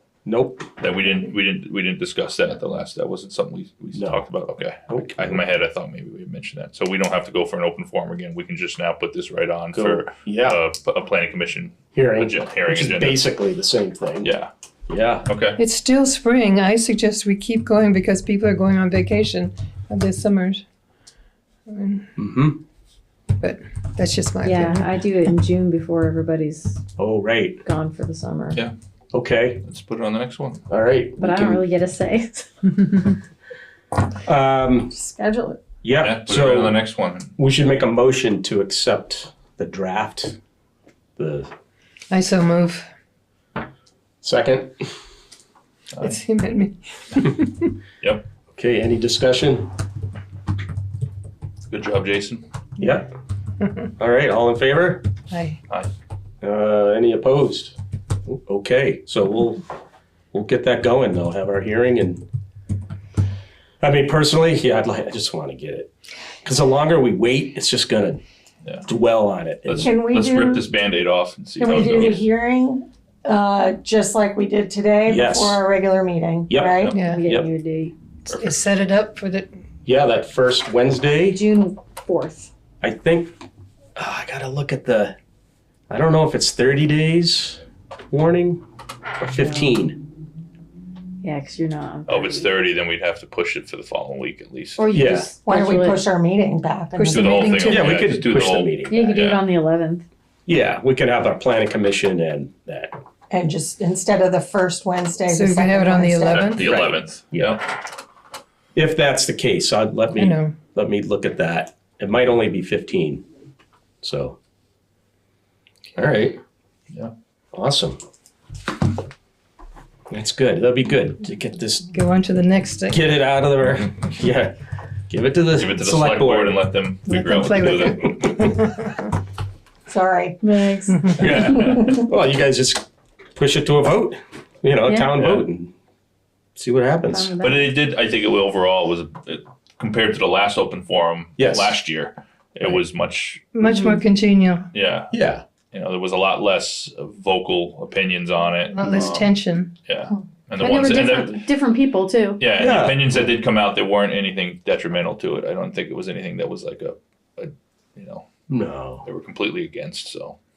Nope. That we didn't, we didn't, we didn't discuss that at the last. That wasn't something we, we No. talked about. Okay, Nope. I, in my head, I thought maybe we mentioned that. So we don't have to go for an open forum again. We can just now put this right on Go- for yeah. uh, p- a planning commission Hearing, agen- hearing which is agenda. basically the same thing. Yeah. Yeah. Okay. It's still spring. I suggest we keep going because people are going on vacation this summer. Mm-hmm. That's just my Yeah, opinion. I do it in June before everybody's Oh, right. gone for the summer. Yeah. Okay. Let's put it on the next one. All right. But We I don't can- really get a say. Um, Schedule it. yeah. Yeah. Put it right on the so next one. we should make a motion to accept the draft. The I so move. second. It's him and me. Okay. Any discussion? Good job, Jason. Yep. All right. All in favor? I Uh, any opposed? Okay. So we'll we'll get that going. Though have our hearing and. I mean, personally, yeah, I'd like. I just want to get it because the longer we wait, it's just gonna Yeah. dwell on it. Let's, Can we let's do- rip this Band-Aid off and see Can how we it do the goes. hearing, uh, just like we did today Yes. before our regular meeting, Yep. right? yeah. I'm getting Yep. you a date. Perfect. Set it up for the yeah, that first Wednesday. June fourth. I think ah, I gotta look at the. I don't know if it's thirty days warning or fifteen. Yeah, because you're not. on Oh, if it's 30. thirty, then we'd have to push it for the following week at least. Or you Yeah. just. Why don't we schedule it. push our meeting back? I Push Do mean, the whole meeting thing. to- Yeah, we yeah, could just do the push the whole. meeting. Yeah, you could do it Yeah. on the eleventh. Yeah, we could have our planning commission and that. And just, instead of the first Wednesday, So the we can have second it on the Wednesday. 11th? Uh, The Right. eleventh. Yeah. If that's the case, I'd, let you me know. let me look at that. It might only be fifteen, so. All right. Yeah. Awesome. That's good. That'll be good to get this, Go on to the next thing. get it out of there. Yeah. Give it to the Give it to the select board. and let them Let figure them out what to do. play with then. Sorry. Thanks. Yeah. Well, you guys just push it to a vote, you know, a Yeah. town Yeah. vote and see what happens. But it did. I think it overall was uh, compared to the last open forum Yes. last year. It Right. was much. Much more congenial, Yeah. Yeah. You know, there was a lot less vocal opinions on it. a lot less Um, tension. Yeah. And the And there were ones. And the, different, different people too. yeah, and Yeah. the opinions that did come out, there weren't anything detrimental to it. I don't think it was anything that was like a, a you know, No. they were completely against. So